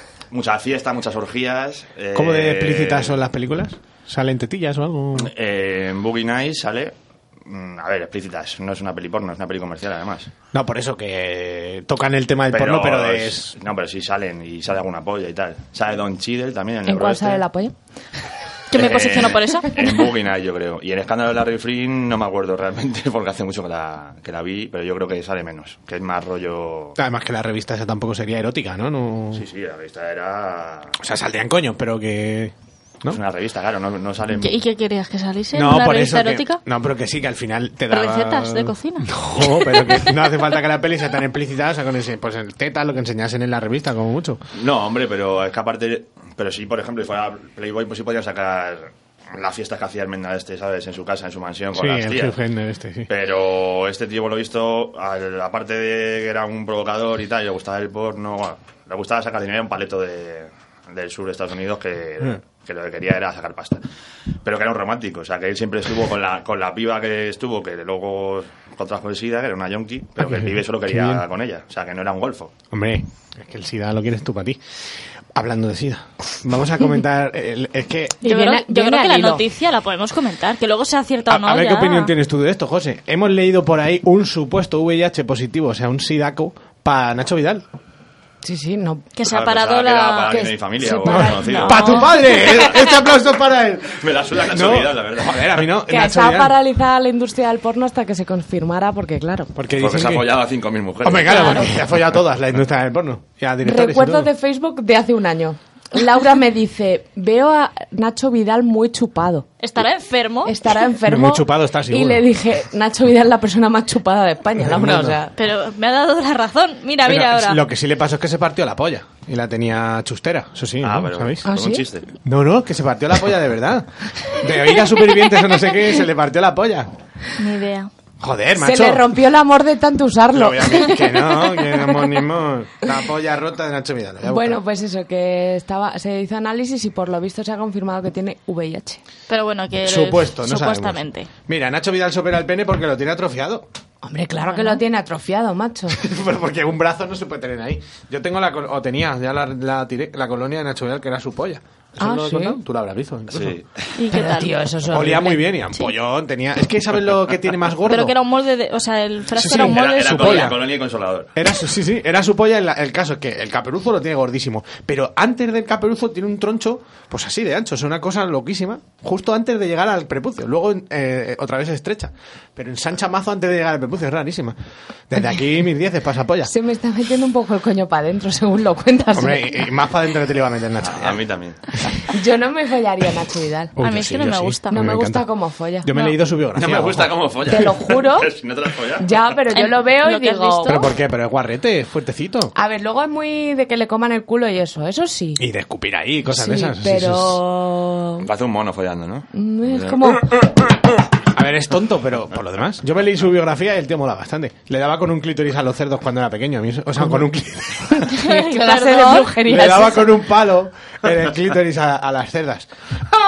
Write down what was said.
Muchas fiestas, muchas orgías. ¿Cómo de eh, explícitas son las películas? ¿Salen tetillas o algo? Eh, en Boogie Nights sale. mm, A ver, explícitas. No es una peli porno, es una peli comercial además. No, por eso que tocan el tema del porno, pero de... es- No, pero sí salen y sale alguna polla y tal. Sale Don Cheadle también. El ¿En negro cuál este. sale la polla? Yo me Eh, posiciono por eso. En Boogie Nights, yo creo. Y el escándalo de Larry Flynn no me acuerdo realmente porque hace mucho que la, que la vi, pero yo creo que sale menos. Que es más rollo. Además que la revista esa tampoco sería erótica, ¿no? no... Sí, sí, la revista era. O sea, saldrían coños, pero que... ¿No? Es una revista, claro, no, no sale. ¿Y qué querías que saliese? No, ¿Una por revista eso que- erótica? no, pero que sí, que al final te da... ¿Recetas de cocina? No, pero que no hace falta que la peli sea tan explícita, o sea, con ese, pues el teta, lo que enseñasen en la revista, como mucho. No, hombre, pero es que aparte. Pero sí, por ejemplo, si fuera Playboy, pues sí podía sacar las fiestas que hacía Almendra este, ¿sabes? En su casa, en su mansión, con Sí, las el tías. Hugh Hefner este, sí. Pero este tío, por lo visto, al- aparte de que era un provocador y tal, y le gustaba el porno, bueno, le gustaba sacar dinero a un paleto de- del sur de Estados Unidos que, Hmm. que lo que quería era sacar pasta. Pero que era un romántico, o sea, que él siempre estuvo con la, con la piba que estuvo, que luego contrajo el SIDA, que era una yonki, pero que el pibe solo quería bien. con ella, o sea, que no era un golfo. Hombre, es que el SIDA lo quieres tú para ti. Hablando de SIDA, vamos a comentar. el- es que. Y Yo creo, viene- yo creo viene que al la hilo. noticia la podemos comentar, que luego sea cierta A, o no. a ver ya. qué opinión tienes tú de esto, José. Hemos leído por ahí un supuesto VIH positivo, o sea, un SIDACO, para Nacho Vidal. Sí, sí, no. Que se ha Claro, pensaba parado que era la... para que alguien de mi familia se o para- conocido. no. ¡Para tu padre! Este aplauso es para él. Me la suda la No. Navidad, la verdad. Joder, a mí no. Que Nacho estaba Vidal. paralizada la industria del porno hasta que se confirmara, porque claro. Porque, Porque dicen se ha que- Oh apoyado a 5.000 mujeres. Hombre, claro, porque se ha follado a todas la industria del porno. Y a directores y Recuerdos todo. de Facebook de hace un año. Laura me dice, veo a Nacho Vidal muy chupado. ¿Estará enfermo? Estará enfermo. Muy chupado está, seguro. Y le dije, Nacho Vidal es la persona más chupada de España, Laura. O sea, Pero me ha dado la razón. Mira, Pero mira ahora. Lo que sí le pasó es que se partió la polla. Y la tenía chustera, eso sí, Ah, ¿no? pero ¿sabéis? fue ¿Ah, un sí? chiste. No, no, que se partió la polla de verdad. De oír a supervivientes o no sé qué, se le partió la polla. Ni idea. Joder, macho. se le rompió el amor de Pero tanto usarlo. obviamente que no, que no monimos. La polla rota de Nacho Vidal. Ya Bueno, buscaré. pues eso, que estaba, se hizo análisis y por lo visto se ha confirmado que tiene VIH. Pero bueno, que... Supuesto, no sabemos. pues, Supuestamente. Mira, Nacho Vidal supera el pene porque lo tiene atrofiado. Hombre, claro que lo tiene atrofiado, macho. Pero porque un brazo no se puede tener ahí. Yo tengo la... col- O tenía, ya la, la tiré, la colonia de Nacho Vidal que era su polla. ¿Eso Ah, no lo he ¿sí? contado? Tú la habrás visto. incluso. Sí. ¿Y qué Pero, tal? tío, eso es Olía horrible. muy bien y a un pollón tenía... Es que ¿sabes lo que tiene más gordo? Pero que era un molde de... O sea, el frasco Sí, sí, era un molde Era, de era su colonia- polla. colonia y consolador. Era su, sí, sí, era su polla. El, el caso es que el caperuzo lo tiene gordísimo. Pero antes del caperuzo tiene un troncho, pues así de ancho. Es una cosa loquísima. Justo antes de llegar al prepucio. Luego eh, otra vez estrecha. Pero ensancha mazo antes de llegar al prepucio. Es rarísima. Desde aquí mis 10 pasa polla. Se me está metiendo un poco el coño para adentro, según lo cuentas. Hombre, y, y más para adentro que te lo iba a meter Nacho. A mí también. Yo no me follaría a Nacho Vidal. Uy, A mí yo es que sí, no yo me sí. gusta. No me gusta encanta. cómo folla. Yo me he No. leído su biografía. No me gusta ojo. cómo follas. Te lo juro. Pero si no te lo has follado. Ya, pero yo En- lo veo lo y que has digo... visto. ¿Pero por qué? Pero es guarrete, es fuertecito. A ver, luego es muy de que le coman el culo y eso, eso sí. Y de escupir ahí, cosas Sí, de esas. Sí, sí, sí. pero... Parece un mono follando, ¿no? Mm, Es como... A ver, es tonto, pero por lo demás. Yo me leí su biografía y el tío mola bastante. Le daba con un clítoris a los cerdos cuando era pequeño. a mí eso- o sea, con un clítoris. ¿Qué clase Perdón. de brujería Le es daba esa? con un palo en el clítoris a, a las cerdas.